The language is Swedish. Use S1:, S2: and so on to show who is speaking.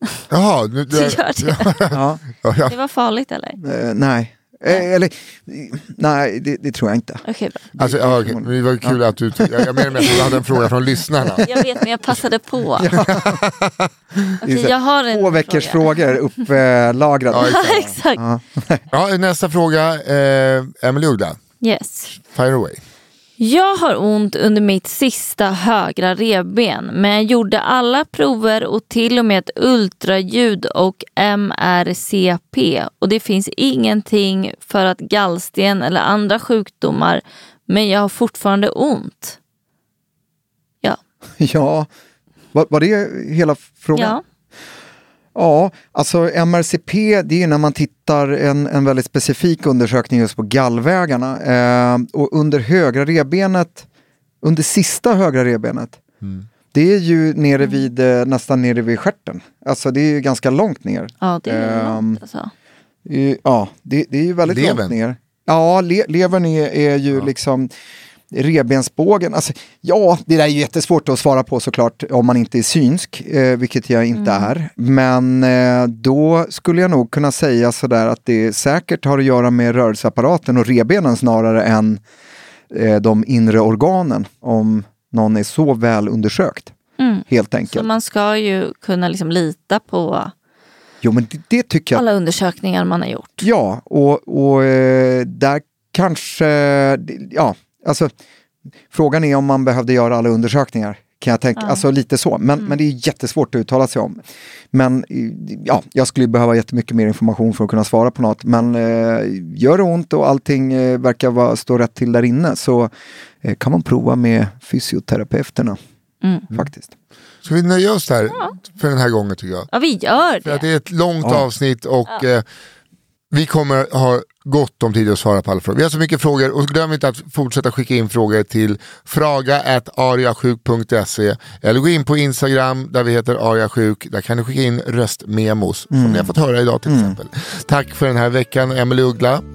S1: Jaha, nu,
S2: Så gör det.
S3: ja.
S2: Det var farligt eller?
S3: Eh, nej. Eh, Eller, eh, nej, det, det tror jag inte.
S2: Okej, bra.
S1: Alltså, ja, okej, men det var kul att du... Jag, jag menar med att du hade en fråga från lyssnarna.
S2: Jag vet, men jag passade på.
S3: Det är så här,
S2: jag har en
S3: Två veckors frågor upplagrade.
S1: Ja, exakt.
S2: Exakt.
S3: Ja.
S1: Ja, nästa fråga, eh, Emelie Uggla.
S2: Yes.
S1: Fire away.
S2: Jag har ont under mitt sista högra revben men jag gjorde alla prover och till och med ett ultraljud och MRCP och det finns ingenting för att gallsten eller andra sjukdomar men jag har fortfarande ont.
S3: Ja, var, var det hela frågan?
S2: Ja.
S3: Ja, alltså MRCP det är ju när man tittar en, en väldigt specifik undersökning just på gallvägarna. Eh, och under högra revbenet, under sista högra revbenet, det är ju nere
S2: Mm.
S3: vid, eh, nästan nere vid stjärten. Alltså det är ju ganska långt ner.
S2: Ja, det är
S3: Ehm,
S2: något alltså.
S3: Eh, Ja, det, det är ju väldigt
S1: Levern.
S3: långt ner. Ja, le, levern är, är ju liksom revbensbågen. Alltså, ja, det där är ju jättesvårt att svara på såklart om man inte är synsk, eh, vilket jag inte
S2: Mm.
S3: är. Men eh, då skulle jag nog kunna säga sådär att det säkert har att göra med rörelseapparaten och revbenen snarare än eh, de inre organen, om någon är så väl undersökt.
S2: Mm.
S3: Helt
S2: Så
S3: enkelt.
S2: man ska ju kunna liksom lita på
S3: Jo, men det, det tycker jag
S2: alla undersökningar man har gjort.
S3: Ja, och, och eh, där kanske... Ja, alltså, frågan är om man behövde göra alla undersökningar. Kan jag tänka.
S2: Ja. Mm.
S3: Alltså lite så, men, men det är jättesvårt att uttala sig om. Men eh, ja, jag skulle behöva jättemycket mer information för att kunna svara på något. Men eh, gör det ont och allting eh, verkar vara, stå rätt till där inne så eh, kan man prova med fysioterapeuterna.
S2: Mm.
S3: Faktiskt.
S1: Ska vi nöja oss där för den här gången tycker jag?
S2: Ja, vi gör
S1: För att
S2: det.
S1: det är ett långt
S3: Ja.
S1: avsnitt och eh, vi kommer ha gott om tid att svara på alla frågor. Vi har så mycket frågor och glöm inte att fortsätta skicka in frågor till fraga.ariasjuk.se eller gå in på Instagram där vi heter ariasjuk. Där kan ni skicka in röstmemos som ni har fått höra idag till exempel. Tack för den här veckan Emelie Uggla.